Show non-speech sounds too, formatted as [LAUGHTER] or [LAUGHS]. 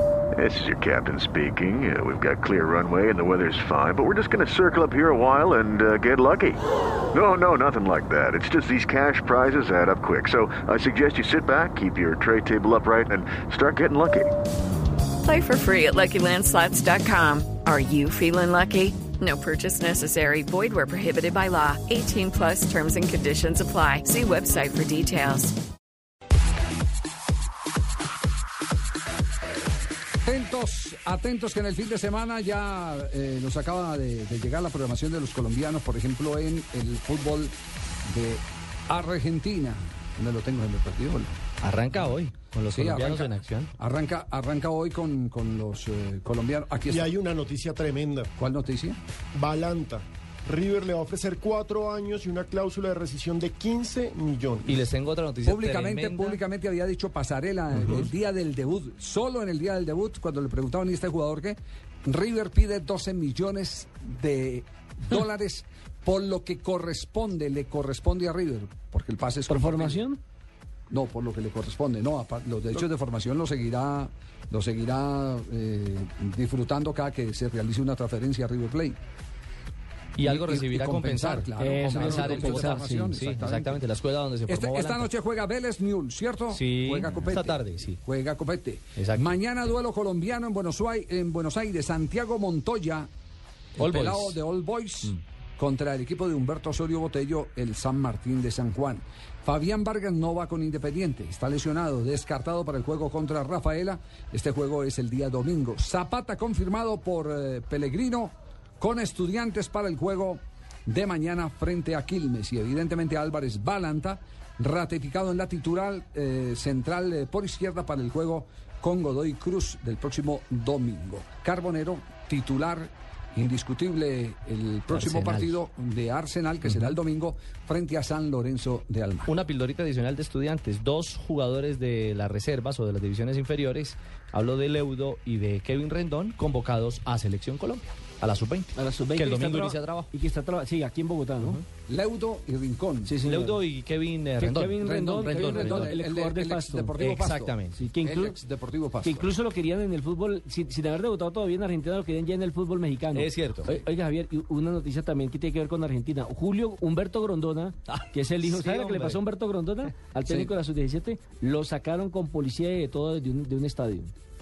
This is your captain speaking. Uh, we've got clear runway and the weather's fine, but we're just going to circle up here a while and uh, get lucky. No, no, nothing like that. It's just these cash prizes add up quick. So I suggest you sit back, keep your tray table upright, and start getting lucky. Play for free at LuckyLandSlots.com. Are you feeling lucky? No purchase necessary. Void where prohibited by law. 18 plus terms and conditions apply. See website for details. Atentos, atentos que en el fin de semana ya eh, nos acaba de, de llegar la programación de los colombianos, por ejemplo, en el fútbol de Argentina. ¿Dónde lo tengo en el partido? Arranca hoy con los Sí, colombianos arranca. en acción. Arranca, arranca hoy con, con los eh, colombianos. Aquí Y está. hay una noticia tremenda. ¿Cuál noticia? Balanta. River le va a ofrecer cuatro años y una cláusula de rescisión de 15 millones. Y les tengo otra noticia. Públicamente, tremenda. públicamente había dicho pasarela el día del debut, solo en el día del debut, cuando le preguntaban a este jugador que River pide 12 millones de dólares por lo que corresponde, le corresponde a River, porque el pase es ¿Por compartido. formación? No, por lo que le corresponde. No, apar- los derechos de formación los seguirá, los seguirá eh, disfrutando cada que se realice una transferencia a River Plate. Y algo y- y recibirá compensar, compensar. claro, Eso, compensar el compensar, sí, total. sí, exactamente. exactamente. La escuela donde se Este- formó esta Balanta. noche juega Vélez Newell, ¿cierto? Sí, Juega Copete. esta tarde, sí. Juega Copete. Exacto. Mañana duelo colombiano en Buenos, Ai- en Buenos Aires. Santiago Montoya, el All Boys. Mm. pelado de All Boys, contra el equipo de Humberto Osorio Botello, el San Martín de San Juan. Fabián Vargas no va con Independiente, está lesionado, descartado para el juego contra Rafaela. Este juego es el día domingo. Zapata confirmado por eh, Pellegrino con estudiantes para el juego de mañana frente a Quilmes y evidentemente Álvarez Balanta ratificado en la titular eh, central eh, por izquierda para el juego con Godoy Cruz del próximo domingo. Carbonero titular indiscutible el próximo Arsenal. partido de Arsenal que será el domingo frente a San Lorenzo de Almagro. Una pildorita adicional de estudiantes. Dos jugadores de las reservas o de las divisiones inferiores. Hablo de Leudo y de Kevin Rendón, convocados a Selección Colombia, a la sub-20. A las sub-20 Que el está domingo traba- inicia trabajo. Y que está trabajando, sí, aquí en Bogotá, ¿no? Leudo y Rincón. Sí, señor. Leudo y Kevin eh, Que- Rendón. Kevin Rendón, Kevin Rendón, el el, exjugador de el Pasto. exdeportivo Pasto. Exactamente. Sí, que, El inclu- exdeportivo que Pasto. incluso lo querían en el fútbol, sin, sin haber debutado todavía en Argentina, lo querían ya en el fútbol mexicano. Es cierto. O- Oiga, Javier, y una noticia también que tiene que ver con Argentina. Julio Humberto Grondona, que es el hijo, Ah, sí, ¿sabe lo que le hombre. pasó a Humberto Grondona? [LAUGHS] Al técnico de la sub-17, lo sacaron con policía y de todo de un, de un estadio.